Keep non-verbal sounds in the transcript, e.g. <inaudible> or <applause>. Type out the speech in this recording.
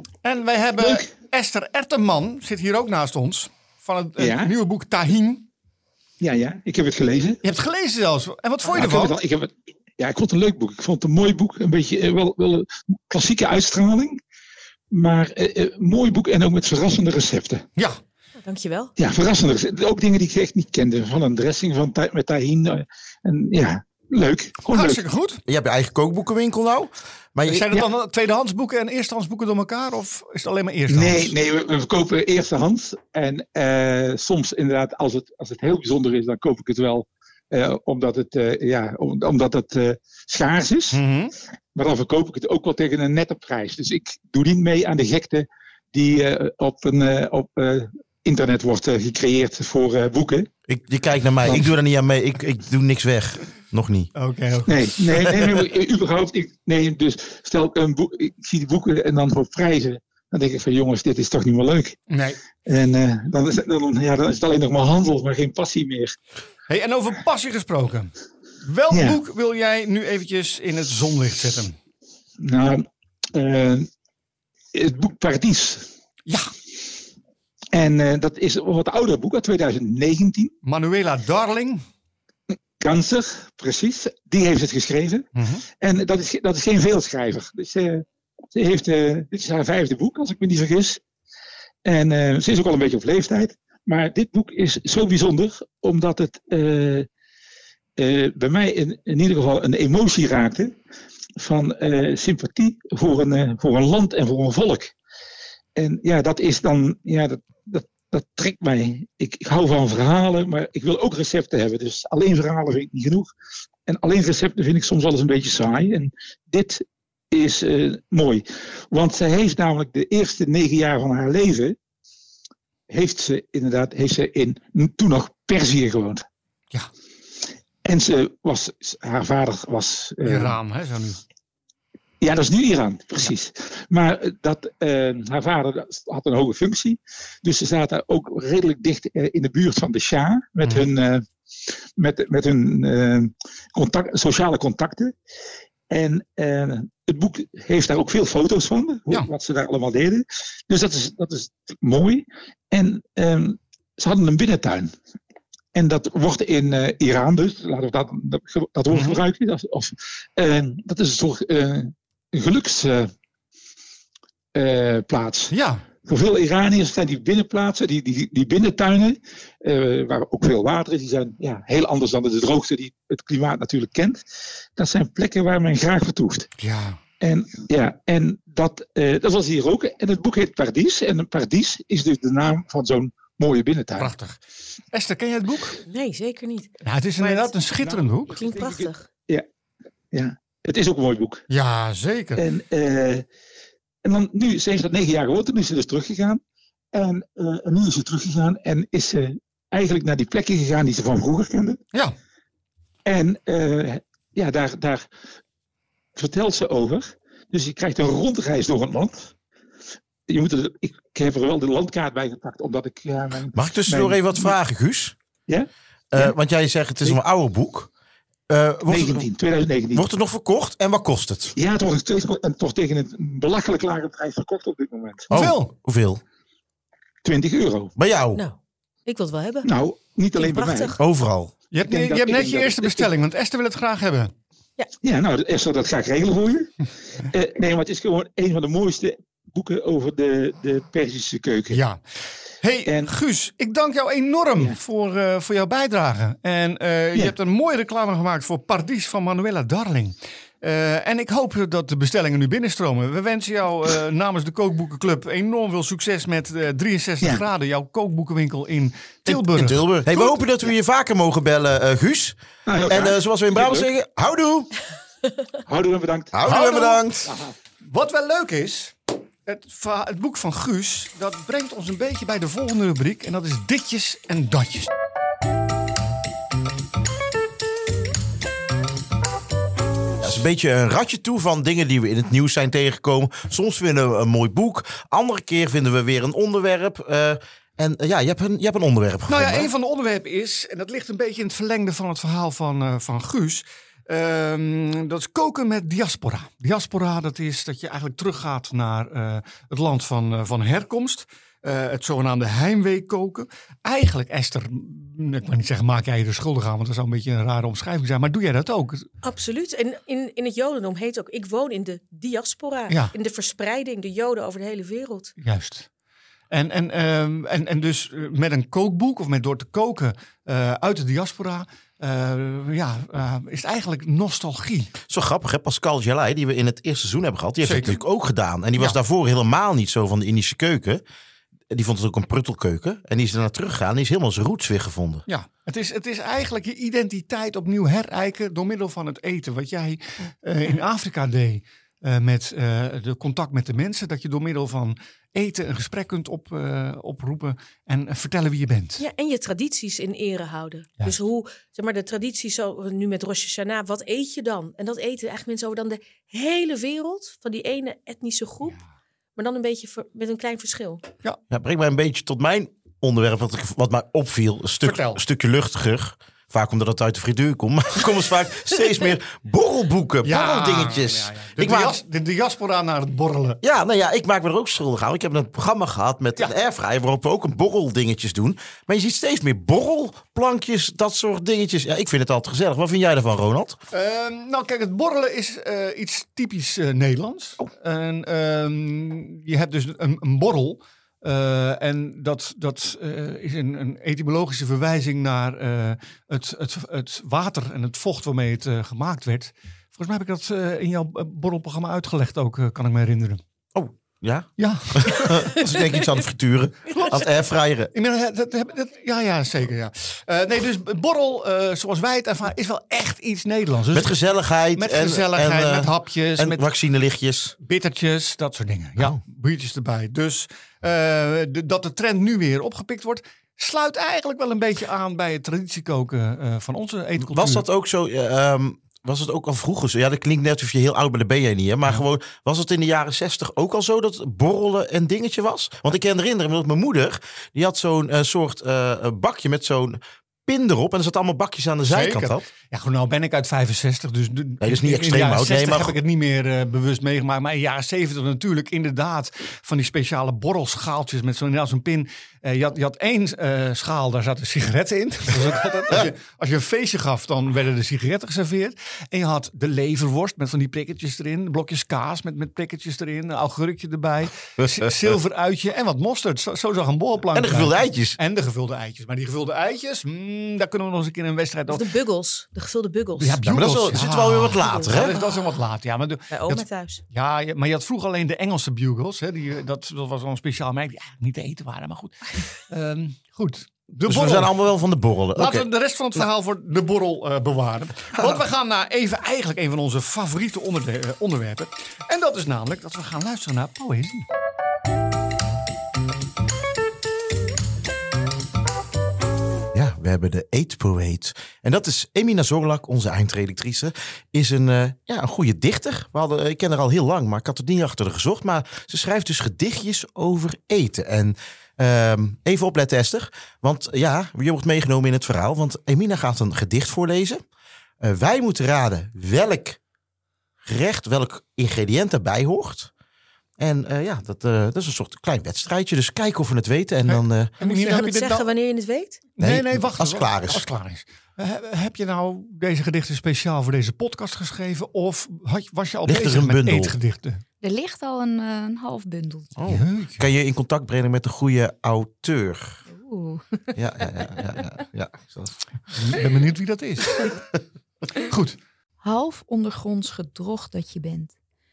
En wij hebben Leuk. Esther Erteman, zit hier ook naast ons. Van het, eh, Ja. nieuwe boek Tahin. Ja, ja, ik heb het gelezen. Je hebt het gelezen zelfs. En wat vond je Ja, ik vond het ervan? wel- ik heb het, ja, ik vond het een leuk boek. Ik vond het een mooi boek. Een beetje eh, wel, wel een klassieke uitstraling. Maar eh, eh, mooi boek en ook met verrassende recepten. Ja, Nou, Dankjewel. Ja, verrassende recepten. Ook dingen die ik echt niet kende. Van een dressing van ta- met tahin. eh, En ja, leuk. Gewoon leuk. hartstikke goed. Je hebt je eigen kookboekenwinkel nou. Maar je, Zijn dat dan tweedehands boeken en eerstehands boeken door elkaar? Of is het alleen maar eerstehands? Nee, nee we, we verkopen eerstehands. En eh, soms inderdaad, als het, als het heel bijzonder is, dan koop ik het wel. eh, omdat het, eh, ja, om- omdat het eh, schaars is. Mhm. Maar dan verkoop ik het ook wel tegen een nette prijs. Dus ik doe niet mee aan de gekte die eh, op, een, eh, op eh, internet wordt eh, gecreëerd voor eh, boeken. ik, je kijkt naar mij. Ik doe daar niet aan mee. Ik, ik doe niks weg. Nog niet. Oké, heel goed. Nee, nee, nee, nee, nee, überhaupt. Ik, nee, dus stel een boek, ik zie die boeken en dan voor prijzen. Dan denk ik van jongens, dit is toch niet meer leuk. Nee. En eh, dan, is, het- dan, ja, dan is het alleen nog maar handel, maar geen passie meer. Hey, en over passie gesproken. Welk Ja. boek wil jij nu eventjes in het zonlicht zetten? Nou, eh, het boek Paradies. Ja, En eh, dat is een wat ouder boek, uit 2019. Manuela Darling. Kanser, precies. Die heeft het geschreven. Mhm. En dat is, ge- dat is geen veelschrijver. Dus, eh, ze heeft, eh, dit is haar vijfde boek, als ik me niet vergis. En eh, ze is ook al een beetje op leeftijd. Maar dit boek is zo bijzonder, omdat het eh, eh, bij mij in, in ieder geval een emotie raakte van eh, sympathie voor een, eh, voor een land en voor een volk. En ja, dat is dan, ja, dat, dat, dat trekt mij. Ik, ik hou van verhalen, maar ik wil ook recepten hebben. Dus alleen verhalen vind ik niet genoeg. En alleen recepten vind ik soms wel eens een beetje saai. En dit is eh, mooi. Want zij heeft namelijk de eerste negen jaar van haar leven. Heeft ze inderdaad heeft ze in toen nog Perzië gewoond. Ja. En ze was, haar vader was. eh, Je raam, hè, zo nu. ja, dat is nu Iran, precies. Maar eh, dat, eh, haar vader dat had een hoge functie. Dus ze zaten ook redelijk dicht eh, in de buurt van de Shah. Met Mhm. hun, eh, met, met hun eh, contact, sociale contacten. En eh, het boek heeft daar ook veel foto's van. hoe- Ja. Wat ze daar allemaal deden. Dus dat is, dat is mooi. En ehm, ze hadden een binnentuin. En dat wordt in eh, Iran dus, laten we dat, dat, dat woord Mhm. gebruiken. Dat, of, eh, dat is een soort eh, geluksplaats. eh, plaats. Ja, Voor veel Iraniërs zijn die binnenplaatsen, die, die, die binnentuinen, eh, waar ook veel water is, die zijn ja, heel anders dan de droogte die het klimaat natuurlijk kent. Dat zijn plekken waar men graag vertoeft. ja. En, ja, en dat, eh, dat was hier ook. En het boek heet Pardies. En Pardies is dus de naam van zo'n mooie binnentuin. prachtig. Esther, ken jij het boek? Nee, zeker niet. Nou, het is Maar inderdaad het- een schitterend boek. Klinkt prachtig. Het is ook een mooi boek. Ja, zeker. En, eh, en dan nu, ze heeft dat negen jaar gewoond en nu is ze dus teruggegaan. En, eh, en nu is ze teruggegaan en is ze eigenlijk naar die plekken gegaan die ze van vroeger kende. Ja. En eh, ja, daar, daar vertelt ze over. Dus je krijgt een rondreis door het land. Je moet er, ik, ik heb er wel de landkaart bij gepakt, omdat ik... Ja, mijn, Mag ik tussendoor Mijn- even wat vragen, Guus? Ja? Eh, Ja. Want jij zegt het is een ouder boek. Eh, wordt, 19, 2019. het, wordt het nog verkocht en wat kost het? Ja, het wordt steeds en toch tegen een belachelijk lage prijs verkocht op dit moment. Oh, Hoeveel? hoeveel? 20 euro. Bij jou? Nou, ik wil het wel hebben. Nou, niet alleen bij mij. prachtig. Overal? Je hebt, Ik denk je dat- hebt ik net denk je dat- eerste ik- bestelling, want Esther wil het graag hebben. Ja, nou, Esther, dat ga ik regelen voor je. Eh, nee, maar het is gewoon een van de mooiste boeken over de, de Perzische keuken. Ja. hey, En- Guus, ik dank jou enorm Ja. voor, eh, voor jouw bijdrage. En eh, je Ja. hebt een mooie reclame gemaakt voor Pardies van Manuela Darling. Eh, en ik hoop dat de bestellingen nu binnenstromen. We wensen jou <laughs> eh, namens de Kookboekenclub enorm veel succes met eh, 63 Ja. graden, jouw kookboekenwinkel in In- Tilburg. In Tilburg. Hey, we Goed. hopen dat we je vaker mogen bellen, eh, Guus. Nou, heel En graag. eh, zoals we in Brabant Leuk. zeggen, houdoe. Houdoe en bedankt. Houdoe en Houdoe. bedankt. Wat wel leuk is, het, verha- het boek van Guus, dat brengt ons een beetje bij de volgende rubriek. En dat is ditjes en datjes. Dat is een beetje een ratje toe van dingen die we in het nieuws zijn tegengekomen. Soms vinden we een mooi boek. Andere keer vinden we weer een onderwerp. eh, en eh, ja, je hebt een, je hebt een onderwerp Nou gevonden. ja, een van de onderwerpen is, en dat ligt een beetje in het verlengde van het verhaal van, eh, van Guus. ehm, dat is koken met diaspora. Diaspora, dat is dat je eigenlijk teruggaat naar eh, het land van, eh, van herkomst. Eh, het zogenaamde heimwee koken. Eigenlijk, Esther, m, ik wil niet zeggen, maak jij je er schuldig aan, want dat zou een beetje een rare omschrijving zijn. Maar doe jij dat ook? Absoluut. En in, in het Jodendom heet ook: ik woon in de diaspora. Ja. In de verspreiding, de Joden over de hele wereld. Juist. En, en, ehm, en, en dus eh, met een kookboek of met door te koken eh, uit de diaspora, eh, ja, eh, is het eigenlijk nostalgie. Zo grappig, hè? Pascal Jalai, die we in het eerste seizoen hebben gehad, die heeft Zeker. het natuurlijk ook gedaan. En die was Ja. daarvoor helemaal niet zo van de Indische keuken. Die vond het ook een pruttelkeuken. En die is daarna teruggegaan en die is helemaal zijn roots weer gevonden. Ja, het is, het is eigenlijk je identiteit opnieuw herijken door middel van het eten. Wat jij eh, in Afrika deed eh, met eh, de contact met de mensen. Dat je door middel van eten een gesprek kunt op, eh, oproepen en eh, vertellen wie je bent. Ja, en je tradities in ere houden. Ja. Dus hoe, zeg maar, de tradities, zo, nu met Rosh Hashanah, wat eet je dan? En dat eten eigenlijk mensen over dan de hele wereld van die ene etnische groep. Maar dan een beetje ver- met een klein verschil. Ja, breng mij een beetje tot mijn onderwerp, wat, ik- wat mij opviel. Een, stuk, Vertel. een stukje luchtiger. Vaak omdat het uit de frituur komt. Maar er <laughs> komen vaak steeds meer borrelboeken, borreldingetjes. ja, ja. De, Ik maak- dias- de diaspora naar het borrelen. Ja, nou ja, ik maak me er ook schuldig aan. Ik heb een programma gehad met Ja. een airfryer waarop we ook een borreldingetjes doen. Maar je ziet steeds meer borrelplankjes, dat soort dingetjes. Ja, ik vind het altijd gezellig. Wat vind jij daarvan, Ronald? Ehm, nou, kijk, het borrelen is eh, Oh. iets typisch eh, Nederlands. En ehm, je hebt dus een, een borrel. Eh, en dat, dat eh, is een, een etymologische verwijzing naar eh, het, het, het water en het vocht waarmee het eh, gemaakt werd. Volgens mij heb ik dat eh, in jouw eh, borrelprogramma uitgelegd ook, eh, kan ik me herinneren. Ja? Ja, Dus ik denk iets aan het <laughs> frituren. Aan het airfryeren. ik ben, eh, dat, dat, dat- ja, ja zeker. Ja. Eh, nee, dus borrel, eh, zoals wij het ervaren, is wel echt iets Nederlands. Dus Met gezelligheid. met en- gezelligheid, en, eh, met hapjes, en met vaccinelichtjes. bittertjes, dat soort dingen. Ja, Oh. biertjes erbij. Dus eh, de- dat de trend nu weer opgepikt wordt, sluit eigenlijk wel een beetje aan bij het traditiekoken eh, van onze eetcultuur. Was dat ook zo? eh, ehm, was het ook al vroeger zo? Ja, dat klinkt net alsof je heel oud bent, dat ben je niet. Hè? Maar gewoon, was het in de jaren zestig ook al zo dat borrelen een dingetje was? Want ik kan herinneren dat mijn moeder, die had zo'n eh, soort eh, bakje met zo'n pin erop. En er zaten allemaal bakjes aan de Zeker. zijkant. Had. Ja, goed, nou ben ik uit 65, dus... Nee, dat is niet extreem oud. Nee, maar heb ik het niet meer eh, bewust meegemaakt. Maar in de jaren 70 natuurlijk inderdaad van die speciale borrelschaaltjes met zo'n inderdaad zo'n pin. Eh, je, had, je had één eh, schaal, daar zaten sigaretten in. <laughs> Dat was ook altijd, als, je, als je een feestje gaf, dan werden de sigaretten geserveerd. En je had de leverworst met van die prikketjes erin. Blokjes kaas met, met prikketjes erin. Een augurkje erbij. <laughs> z- Zilver uitje en wat mosterd. Zo, zo zag een borrelplank En de gevulde eruit. eitjes. En de gevulde eitjes. Maar die gevulde eitjes, mm, daar kunnen we nog eens een keer een wedstrijd Of over. de buggles, de gevulde buggels. Ja, Ja, maar dat is wel, Bugles, zit ja. wel weer wat later, Ja, hè? dat is- dat is een wat laat. Ja, maar, de- Bij dat- oma thuis. ja, je- maar je had vroeger alleen de Engelse bugles. Hè? Die, eh, dat, dat was wel een speciaal merk die eigenlijk niet te eten waren. Maar goed. Ehm, goed. De Dus we borrel. zijn allemaal wel van de borrelen. Oké. Laten we de rest van het verhaal voor de borrel eh, <laughs> bewaren. Want we gaan naar even eigenlijk een van onze favoriete onderde- eh, onderwerpen. En dat is namelijk dat we gaan luisteren naar poëzie. Ja, we hebben de eetpoëet. En dat is Emina Zorlak, onze eindredactrice. Is een, eh, ja, een goede dichter. We hadden, ik ken haar al heel lang, maar ik had het niet achter haar gezocht. Maar ze schrijft dus gedichtjes over eten. En ehm, even opletten, Esther. Want ja, je wordt meegenomen in het verhaal. Want Emina gaat een gedicht voorlezen. Eh, wij moeten raden welk gerecht, welk ingrediënt daarbij hoort. En eh, ja, dat, eh, dat is een soort klein wedstrijdje. Dus kijken of we het weten. En dan, eh, En Moet je dan het zeggen wanneer je het weet? nou- Nee, nee, Nee, wacht. als even, het klaar is. Als het klaar is. Eh, heb- heb je nou deze gedichten speciaal voor deze podcast geschreven? Of had, je- was je al Ligt er bezig een met bundel? eetgedichten? Er ligt al een, eh, een half bundeltje. Oh. Jeetje. kan je in contact brengen met een goede auteur. Oh. Oeh. Ja, ja, ja. ja, ja, ja. Ik zal- Ik ben benieuwd wie dat <laughs> is. Goed. Half ondergronds gedrocht dat je bent.